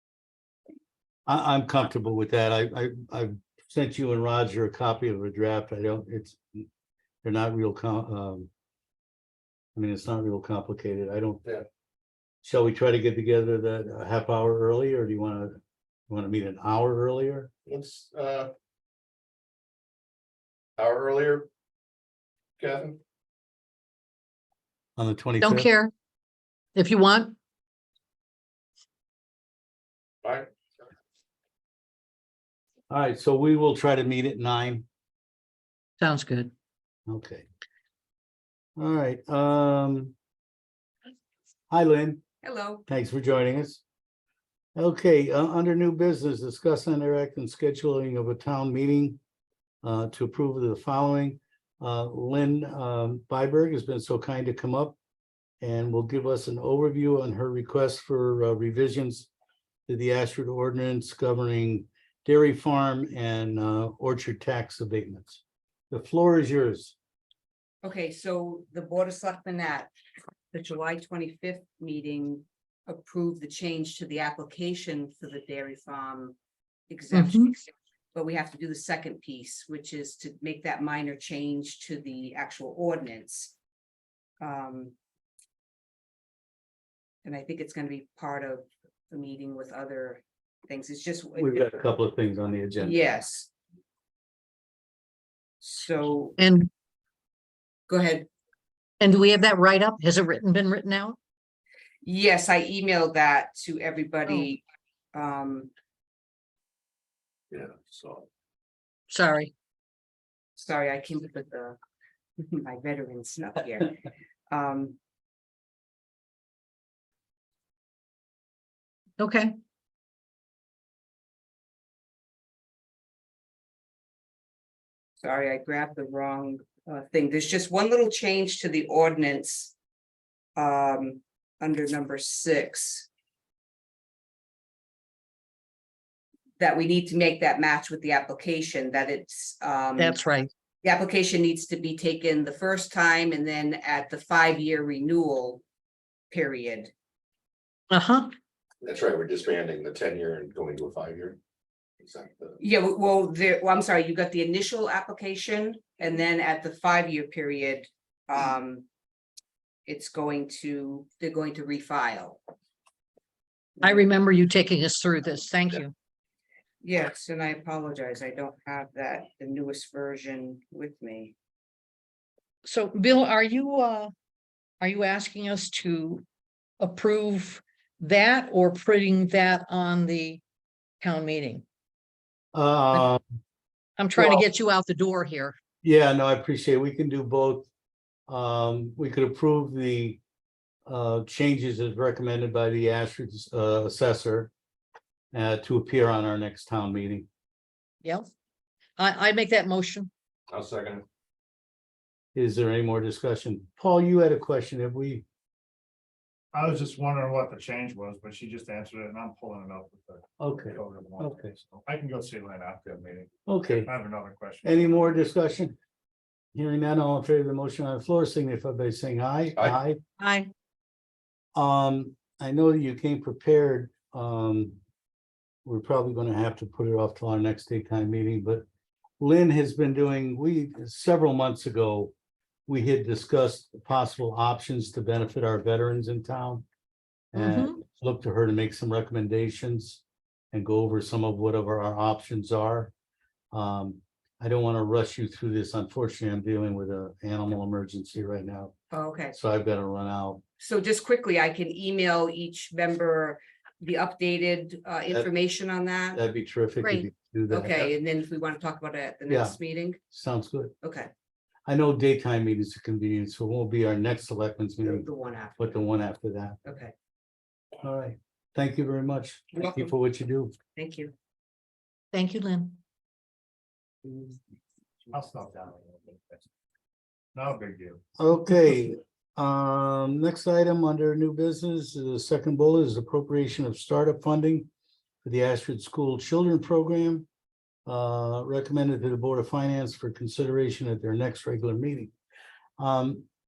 I, I'm comfortable with that. I, I, I sent you and Roger a copy of a draft. I don't, it's, they're not real com, um. I mean, it's not real complicated. I don't. Shall we try to get together that a half hour early or do you wanna, wanna meet an hour earlier? Let's, uh. Hour earlier. Catherine, On the twenty Don't fifth? care. If you want, right? All right, so we will try to meet at nine. sounds good. Okay. All right, um. Hi, Lynn. Hello, Thanks for joining us. Okay, uh, under new business, discuss under act and scheduling of a town meeting. Uh, to approve of the following, uh, Lynn, um, Byberg has been so kind to come up. And will give us an overview on her request for uh, revisions. To the Ashford ordinance governing dairy farm and, uh, orchard tax abatements. The floor is yours. okay, so the Board of Selectmen at the July twenty-fifth meeting approved the change to the application for the dairy farm exemption. But we have to do the second piece, which is to make that minor change to the actual ordinance. Um, And I think it's gonna be part of the meeting with other things, it's just. We've got a couple of things on the agenda. Yes. So, And, go ahead. and do we have that right up? Has it written, been written out? Yes, I emailed that to everybody. Um, Yeah, so. Sorry. sorry, I came up with the, my veteran snuff here. Um, Okay. sorry, I grabbed the wrong uh thing. There's just one little change to the ordinance. Um, under number six. That we need to make that match with the application, that it's um. That's right. the application needs to be taken the first time and then at the five-year renewal period. Uh-huh. That's right, we're disbanding the ten year and going to a five year. Exactly. Yeah, w- well, there, well, I'm sorry, you got the initial application and then at the five-year period, um, it's going to, they're going to refile. I remember you taking us through this. Thank you. Yes, and I apologize. I don't have that, the newest version with me. So Bill, are you, uh, are you asking us to approve that or putting that on the town meeting? Uh, I'm trying to Well- get you out the door here. Yeah, no, I appreciate it. We can do both. Um, we could approve the uh, changes as recommended by the Ashford uh, assessor uh, to appear on our next town meeting. Yep. I, I make that motion. I'll second. it. Is there any more discussion? Paul, you had a question. Have we, I was just wondering what the change was, but she just answered it and I'm pulling it up. with the okay, code of law. Okay. So I can go see Lynn after the meeting. okay. I have another question. Any more discussion? Hearing none, all in favor of the motion on the floor, signify by saying aye. Aye. Aye. Um, I know that you came prepared, um. We're probably gonna have to put it off till our next daytime meeting, but Lynn has been doing, we, several months ago. We had discussed possible options to benefit our veterans in town. And look to her to make some recommendations and go over some of whatever our options are. Um, I don't wanna rush you through this. Unfortunately, I'm dealing with a animal emergency right now, Okay. so I've gotta run out. So just quickly, I can email each member the updated uh information on that. That'd be terrific if Great. you could do that. Okay, and then if we want to talk about it at the Yeah. next meeting, Sounds good. okay, I know daytime meetings are convenient, so it won't be our next selectmen's the meeting, the one after, but Mm-hmm. the one after that. okay, All right. Thank you very much. You're Thank you welcome. for what you do. thank you. Thank you, Lynn. I'll stop down. Not a big deal. Okay, um, next item under new business, the second bullet is appropriation of startup funding for the Ashford School Children Program. Uh, recommended to the Board of Finance for consideration at their next regular meeting. Um,